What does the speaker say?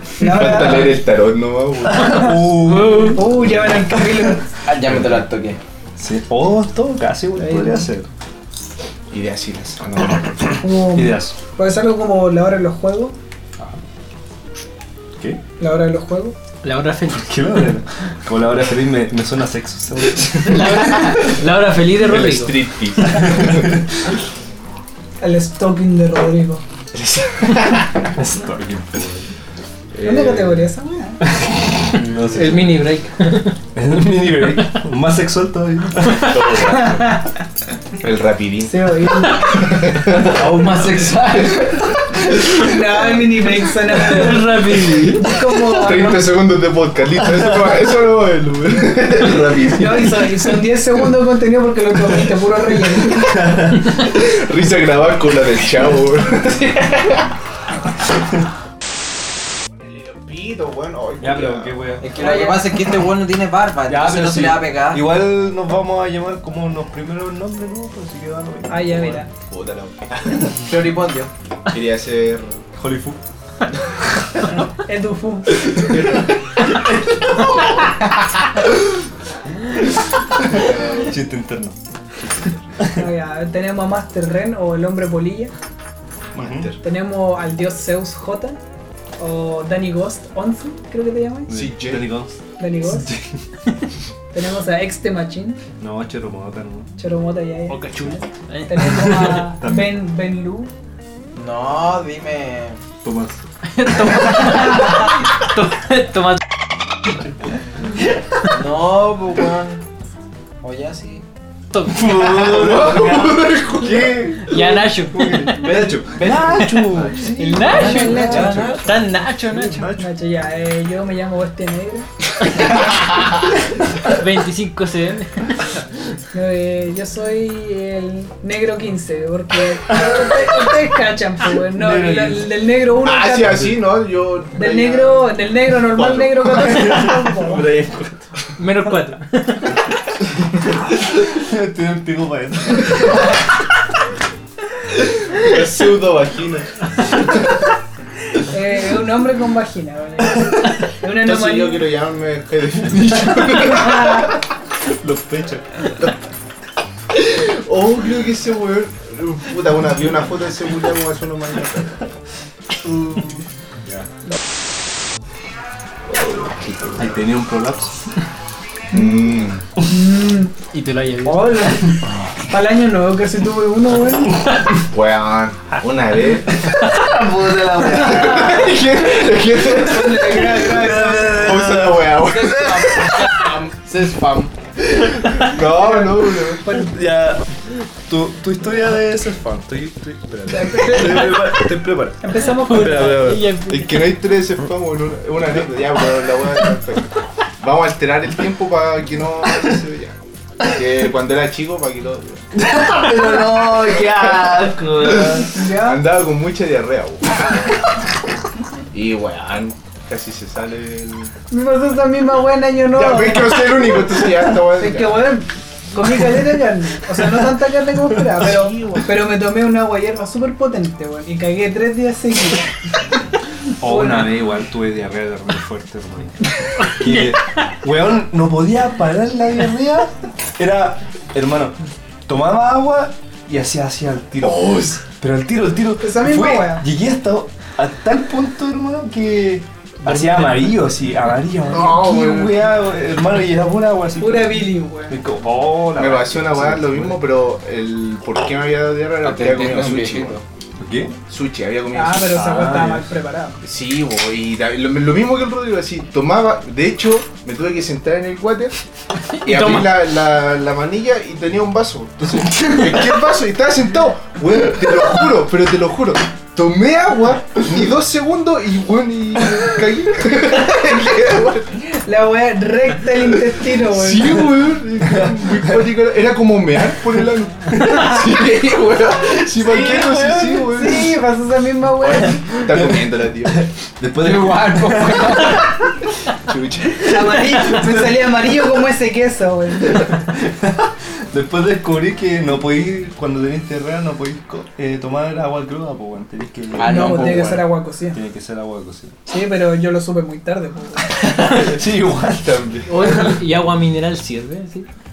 Falta leer el tarot nomás, Ah, weón. Uh, Uh, ya me el camino. Ah, ya me te lo al toque. sí. Oh, todo casi, weón. Podría ser. Ah, Ideas y las. Como, Ideas. Puede ser algo como la hora de los juegos. ¿Qué? La hora de los juegos. La hora feliz. ¿Qué lo de- Como la hora feliz me, me suena a sexo, ¿sabes? La hora, la hora feliz de El Rodrigo. street piece. El stalking de Rodrigo. Estoy bien. Eh, ¿Dónde categoría esa weá? No sé. El mini break. Es un mini break. Más sexual todavía. El rapidín. Se oí. Aún más sexual. No, el mini break suena peor. El rapidín. Es como. 30 segundos de podcast, listo. Eso no va, eso no va a verlo, weón. El rapidín. No, y son, y son 10 segundos de contenido porque lo que comiste, puro relleno. Risa grabada con la del chavo, weón. Ya, pero qué wea. Es que lo que pasa es que este weón no tiene barba, Ya, entonces pero no se sí. le va a pegar. Igual nos vamos a llamar como los primeros nombres, ¿no? Así que da lo mismo. Ah, ya, mira. Puta la weón. Floripondio. Quería hacer. Hollywood. Es tu fu. Chiste interno. No, Ah, ya, Tenemos a Master Ren o el hombre polilla. Master. Tenemos al dios Zeus J. O Danny Ghost 11, creo que te llamas. Sí, Jay. Danny Ghost. Danny Ghost. Tenemos a Ex The Machine. No, chero, mota, no. Choromota ya es. O cachula. Eh, Tenemos a Ben, ben Lu. No, dime. Tomás. to- Toma. No, pues weón. O ya sí. to- ¿Qué? Ya Nacho. Benacho. Ah, El Nacho. El Nacho. Ya, Nacho. Tan Nacho, Nacho. Benacho. Nacho, ya, eh, yo me llamo Bestia Negra. 25 CN. No, eh, yo soy el negro 15, porque ustedes, ustedes cachan, pues, weón. no, Negro el, 15. del negro 1 Ah, sí, así, ¿no? Yo. del negro, del negro normal, Cuatro. negro 14, tampoco. Brian Menos 4. Tiene un pico para eso. Pseudo vagina. Eh, es un hombre con vagina, weón. es una Entonces yo anomalía. quiero llamarme High Definition. Los pechos. Oh, creo que ese weón. Puta, una, vi una foto de ese weón como hace unos mañana. Ahí tenía un prolapso. Y te lo hayas visto. Hola. Para el año nuevo que se tuve uno, weón. Weón, una vez. Puta la wea. Pausa Oh, la weá, weón. Se spam. No, no, weón. Ya. Tu, tu historia de ese fan. Estoy, estoy, espérate. Estoy preparado. Estoy preparado. Empezamos con. Espera, espera, espera. Y ya- Es que no hay tres spam, weón. Es una anécdota. Ya, weón, la weá está perfecta. Vamos a alterar el tiempo para que no se vea. Que cuando era chico, para que lo. Pero no, qué asco. weón. Ya. Andaba con mucha diarrea, weón. Y weón, casi se sale el. Me pasó esa misma weá en año Ya, nuevo. ves que no soy el único, entonces ya está bueno. Es que weón, comí caleta de carne. O sea, no tanta carne como esperaba, pero, pero me tomé una guayerba súper potente, weón. Y cagué tres días seguidos. O una vez igual tuve diarrea de muy fuerte, hermano. Que, weón, no podía parar la diarrea. Era, hermano, tomaba agua y hacía así al tiro. Oh. Pero al tiro, al tiro. Esa misma fue- wea. Llegué hasta, a tal punto, hermano, que hacía amarillo, así, amarillo. No, amarillo. weón. Qué wea, hermano, y era pura agua así. Pura Billy, weón. Y como, oh, la Me wea, pasó una sí, weá sí, lo sí, mismo, pero el por qué me había dado diarrea era porque había comido sushi. weón. ¿Por ¿Qué? Sushi, había comido Ah, sushi. pero esa Ah, weá estaba ya. mal preparada. Sí, bo, y da- lo, lo mismo que el Rodrigo, así, tomaba, de hecho, me tuve que sentar en el water y, Y abrí toma. la, la, la manilla y tenía un vaso. Entonces, ¿en qué vaso? Y estaba sentado, weón, te lo juro, pero te lo juro. Tomé agua, ni dos segundos y bueno, y caí. La weá recta el intestino, weón. sí, weón. Muy cuático, Era como mear por el ano. Sí, weón. Sí, Sí, cualquier cosa, sí, weón. weón. Sí, pasó esa misma weá. Está comiéndola, tío. Después de. Igual, po, weón. Chucha. Amarillo, me salía amarillo como ese queso, weón. Después descubrí que no podéis, cuando tenéis terreno, no podéis co- eh, tomar agua cruda, pues bueno, tenéis que. Ah, no, no, pues, tiene que weón. ser agua cocida. Tiene que ser agua cocida. Sí, pero yo lo supe muy tarde, pues, weón. Sí, igual también. Oye, ¿Y agua mineral sirve? Sí.